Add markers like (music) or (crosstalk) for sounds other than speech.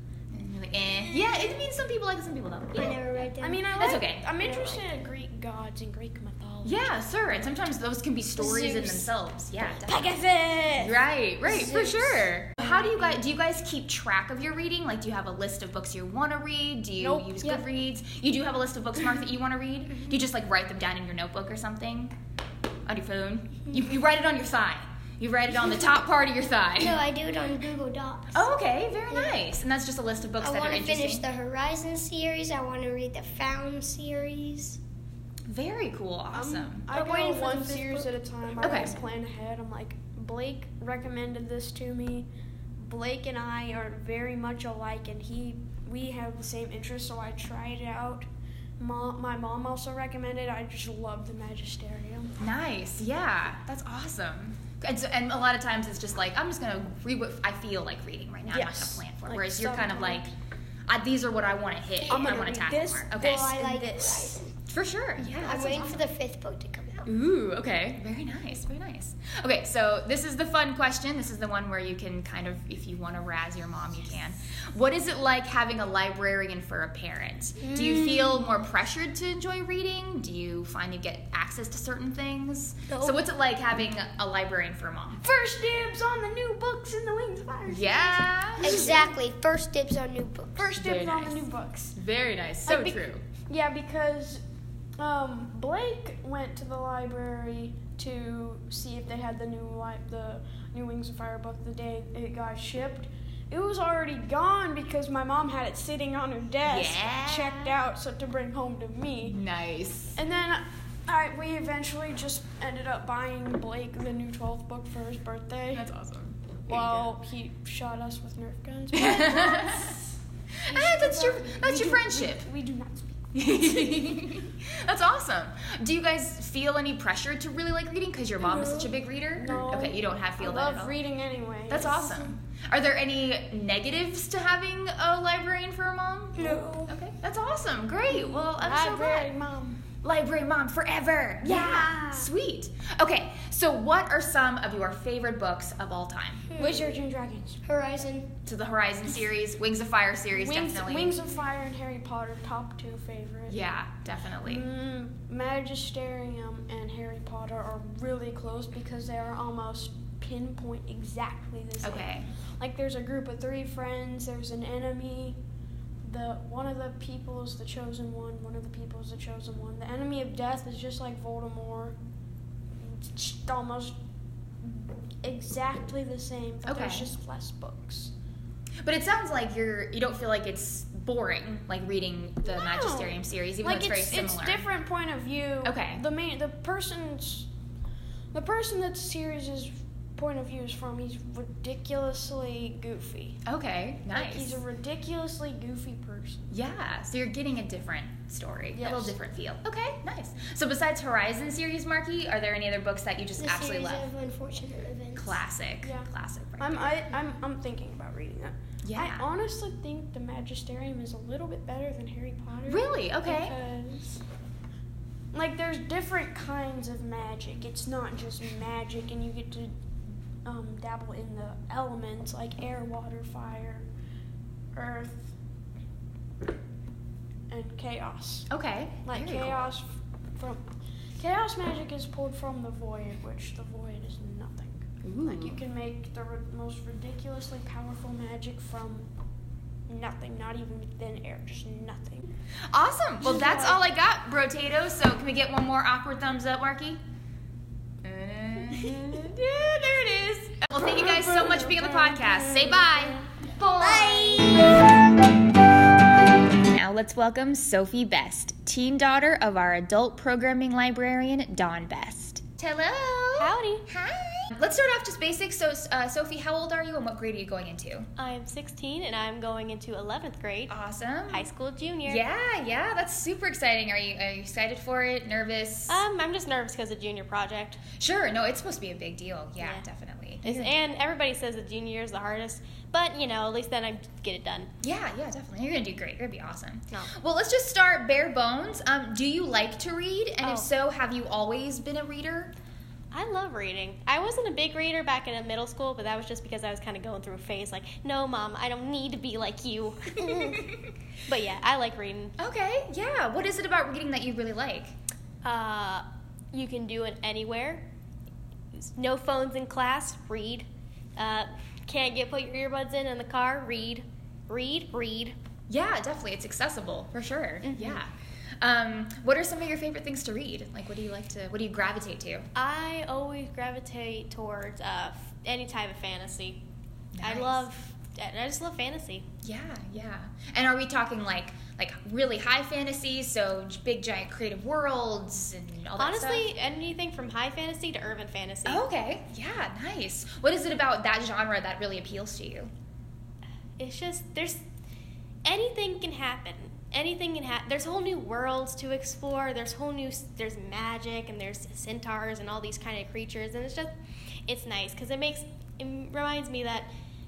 And you're like, eh. Yeah, it means some people like it, some people don't. before? I Yeah. never read them. I mean, I That's like. okay. I'm interested in Greek gods and Greek mythology. Yeah, sure. And sometimes those can be stories in Zeus. themselves. Yeah, definitely. Pegasus. Right, right, for Zeus. sure. How do you guys do you guys keep track of your reading? Like do you have a list of books you want to read? Do you Nope. use Yep. Goodreads? You do have a list of books, Mark, that you want to read? Do you just like write them down in your notebook or something? On your phone? You, you write it on your thigh. You write it on the top part of your (laughs) thigh. no, I do it on Google Docs. Oh, okay, very nice. And that's just a list of books I that are want to interesting. finish the Horizon series. I want to read the Found series. Very cool, awesome. I I'm go waiting for one the fifth series at book. a time. I Okay. always plan ahead. I'm like, Blake recommended this to me. Blake and I are very much alike, and he we have the same interests, so I tried it out. Mom, my mom also recommended. I just love the Magisterium. Nice. Yeah, that's awesome. And, so, and a lot of times it's just like I'm just gonna read what I feel like reading right now. Yes. I'm not gonna plan for it. Like Whereas you're kind of like, sometimes- I, these are what I want to hit. I'm I gonna want read to tackle. this, more. Okay, Well, I and like this. Horizon. for sure. Yeah. I'm that's waiting awesome. for the fifth book to come out. Ooh, okay. Very nice. Very nice. Okay, so this is the fun question. This is the one where you can kind of, if you want to razz your mom, you can. What is it like having a librarian for a parent? Do you feel more pressured to enjoy reading? Do you find you get access to certain things? So, what's it like having a librarian for a mom? First dibs on the new books in the Wings of Fire. Yeah. Exactly. First dibs on new books. First dibs Very on nice. the new books. (laughs) Very nice. So I think- true. Yeah, because um, Blake went to the library to see if they had the new li- the new Wings of Fire book the day it got shipped. It was already gone because my mom had it sitting on her desk, Yeah. checked out, so to bring home to me. Nice. And then I, we eventually just ended up buying Blake the new 12th book for his birthday. That's awesome. (laughs) Well, he shot us with Nerf guns. Ah, that's your that's your friendship. we do not speak. (laughs) That's awesome. Do you guys feel any pressure to really like reading because your mom is such a big reader? No. Okay, you don't have I feel that at all. love reading anyway. That's awesome. Are there any negatives to having a librarian for a mom? No. Okay, that's awesome. Great. Well, I'm so Library glad. mom. Library mom forever. Yeah. Sweet. Okay, so what are some of your favorite books of all time? Wizards and Dragons. Horizon. To the Horizon series, Wings of Fire series, Wings, definitely. Wings of Fire and Harry Potter, top two favorites. Yeah, definitely. Mm, Magisterium and Harry Potter are really close because they are almost pinpoint exactly the same. Okay. Like there's a group of three friends. There's an enemy. The one of the people is the chosen one. One of the people is the chosen one. The enemy of death is just like Voldemort. It's just almost exactly the same, but there's Okay. just less books. But it sounds like you're you don't feel like it's boring like reading the No. Magisterium series, even like though it's, it's very it's similar. different point of view. Okay. The main the person's the person that the series is point of view is from he's ridiculously goofy. Okay, Like nice. he's a ridiculously goofy person. yeah, so you're getting a different story, a Yes. little different feel. Okay, nice. So besides Horizon series, Marky, are there any other books that you just The absolutely series love? of unfortunate events. Classic, Yeah. classic. Right? I'm I, I'm I'm thinking about reading that. yeah. I honestly think the Magisterium is a little bit better than Harry Potter. really? Okay. Because like there's different kinds of magic. It's not just magic and you get to um, dabble in the elements like air, water, fire, earth, and chaos. Okay. Like Very cool. chaos f- from chaos magic is pulled from the void, which the void is nothing. Like you Ooh. can make the ri- most ridiculously powerful magic from nothing, not even thin air, just nothing. Awesome. Well, that's all I got, Brotato. So can we get one more awkward thumbs up, Marky? (laughs) Uh, yeah, there it is. Well, thank you guys so much for being on the podcast. Say bye. Now let's welcome Sophie Best, teen daughter of our adult programming librarian, Dawn Best. Hello. Howdy. Hi. Let's start off just basic. So, uh, Sophie, how old are you and what grade are you going into? I am 16 and I'm going into 11th grade, Awesome. high school junior. Yeah, yeah, that's super exciting. Are you, are you excited for it? Nervous? Um, I'm just nervous because of junior project. sure. No, it's supposed to be a big deal. Yeah, Yeah. definitely. It's- and everybody says the junior year is the hardest, but you know, at least then I get it done. Yeah, yeah, definitely. You're gonna do great. You're gonna be awesome. No. Well, let's just start bare bones. Um, do you like to read? And Oh. if so, have you always been a reader? I love reading. I wasn't a big reader back in middle school, but that was just because I was kind of going through a phase like, no, mom, I don't need to be like you. but yeah, I like reading. Okay. Yeah. What is it about reading that you really like? Uh, you can do it anywhere. No phones in class, read. Uh, can't get put your earbuds in in the car, read. Read, read. Yeah, definitely. It's accessible for sure. Mm-hmm. Yeah. Um, what are some of your favorite things to read? Like, what do you like to? What do you gravitate to? I always gravitate towards uh, f- any type of fantasy. I Nice. love, I just love fantasy. Yeah, yeah. And are we talking like like really high fantasy, so j- big giant creative worlds and all that Honestly, stuff? anything from high fantasy to urban fantasy. Okay. Yeah. Nice. What is it about that genre that really appeals to you? It's just there's anything can happen. Anything can happen. There's whole new worlds to explore. There's whole new s- there's magic and there's centaurs and all these kind of creatures and it's just it's nice because it makes it reminds me that